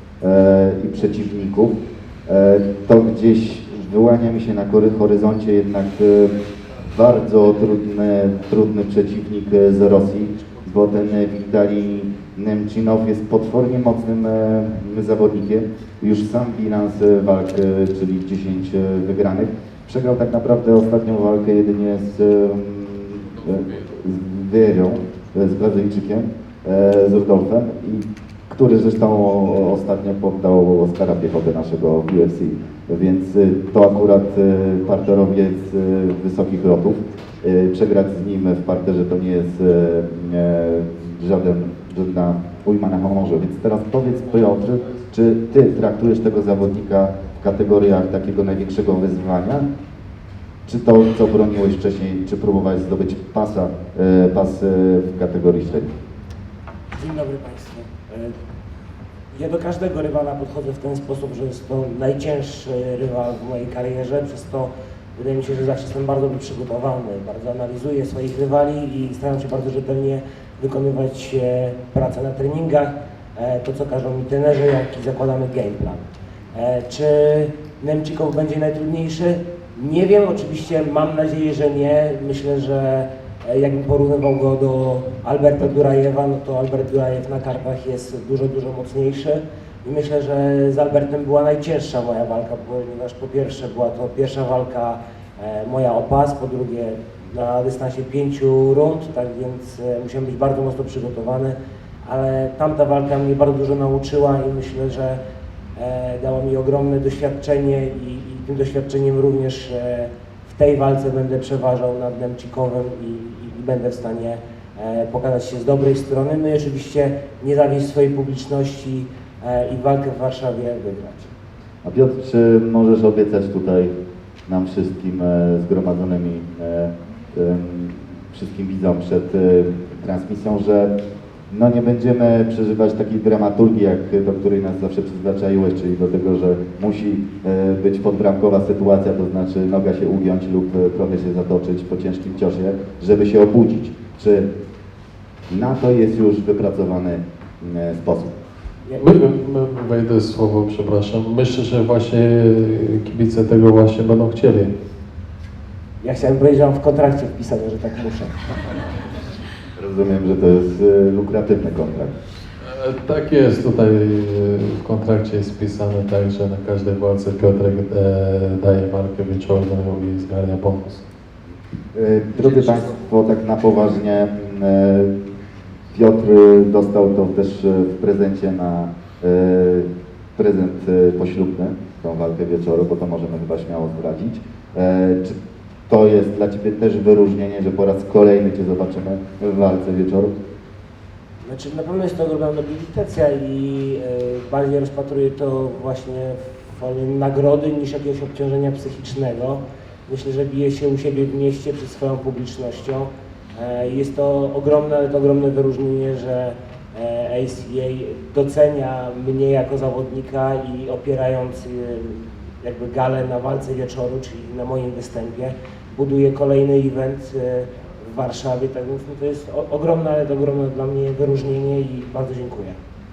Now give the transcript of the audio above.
e, i przeciwników, e, to gdzieś wyłania mi się na horyzoncie jednak bardzo trudny, trudny przeciwnik z Rosji, bo ten Witali Nemczynow jest potwornie mocnym zawodnikiem. Już sam bilans walk, czyli 10 e, wygranych. Przegrał tak naprawdę ostatnią walkę jedynie z, z z Brazylijczykiem, e, z Rudolfem, i, który zresztą ostatnio poddał Oskara Piechotę naszego UFC. Więc e, to akurat e, parterowiec wysokich lotów. Przegrać z nim w parterze to nie jest żaden, żadna ujma na honorze. Więc teraz powiedz Piotr, czy ty traktujesz tego zawodnika w kategoriach takiego największego wyzwania, czy to, co broniłeś wcześniej, czy próbowałeś zdobyć pasa, e, pas e, w kategorii średniej? Dzień dobry Państwu. E, Ja do każdego rywala podchodzę w ten sposób, że jest to najcięższy rywal w mojej karierze, przez to wydaje mi się, że zawsze jestem bardzo dobrze przygotowany, bardzo analizuję swoich rywali i staram się bardzo rzetelnie wykonywać pracę na treningach, to co każą mi trenerzy, jak i zakładamy game plan. Czy Nemczykow będzie najtrudniejszy? Nie wiem, oczywiście mam nadzieję, że nie. Myślę, że e, jakbym porównywał go do Alberta Durajewa, no to Albert Durajew na kartach jest dużo, dużo mocniejszy. I myślę, że z Albertem była najcięższa moja walka, ponieważ po pierwsze była to pierwsza walka e, moja o pas, po drugie na dystansie pięciu rund, tak więc e, musiałem być bardzo mocno przygotowany, ale tamta walka mnie bardzo dużo nauczyła i myślę, że dała mi ogromne doświadczenie i tym doświadczeniem również w tej walce będę przeważał nad Nemczykowem i, i, i będę w stanie e, pokazać się z dobrej strony. No i oczywiście nie zawieść swojej publiczności e, i walkę w Warszawie wygrać. A Piotr, czy możesz obiecać tutaj nam wszystkim e, zgromadzonymi, wszystkim widzom przed transmisją, że no nie będziemy przeżywać takiej dramaturgii, jak do której nas zawsze przyzwyczaiłeś, czyli do tego, że musi e, być podbramkowa sytuacja, to znaczy noga się ugiąć lub e, trochę się zatoczyć po ciężkim ciosie, żeby się obudzić. Czy na to jest już wypracowany e, sposób? My, my, wejdę słowo, przepraszam. Myślę, że właśnie kibice tego właśnie będą chcieli. Ja chciałem powiedzieć, że mam w kontrakcie wpisane, że tak muszę. Rozumiem, że to jest e, lukratywny kontrakt. E, Tak jest, tutaj e, w kontrakcie jest wpisane tak, że na każdej walce Piotrek daje walkę wieczorną i zgarnia bonus. Drodzy Państwo, tak na poważnie, Piotr dostał to też w prezencie na prezent poślubny, tą walkę wieczoru, bo to możemy chyba śmiało zdradzić. Czy to jest dla Ciebie też wyróżnienie, że po raz kolejny Cię zobaczymy w walce wieczoru? Znaczy na pewno jest to ogromna nobilitacja i e, bardziej rozpatruję to właśnie w formie nagrody niż jakiegoś obciążenia psychicznego. Myślę, że bije się u siebie w mieście przed swoją publicznością. E, jest to ogromne, ale to ogromne wyróżnienie, że e, ACA docenia mnie jako zawodnika i opierając e, jakby galę na walce wieczoru, czyli na moim występie, buduje kolejny event e, w Warszawie, tak więc no to jest ogromne, ale ogromne dla mnie wyróżnienie i bardzo dziękuję.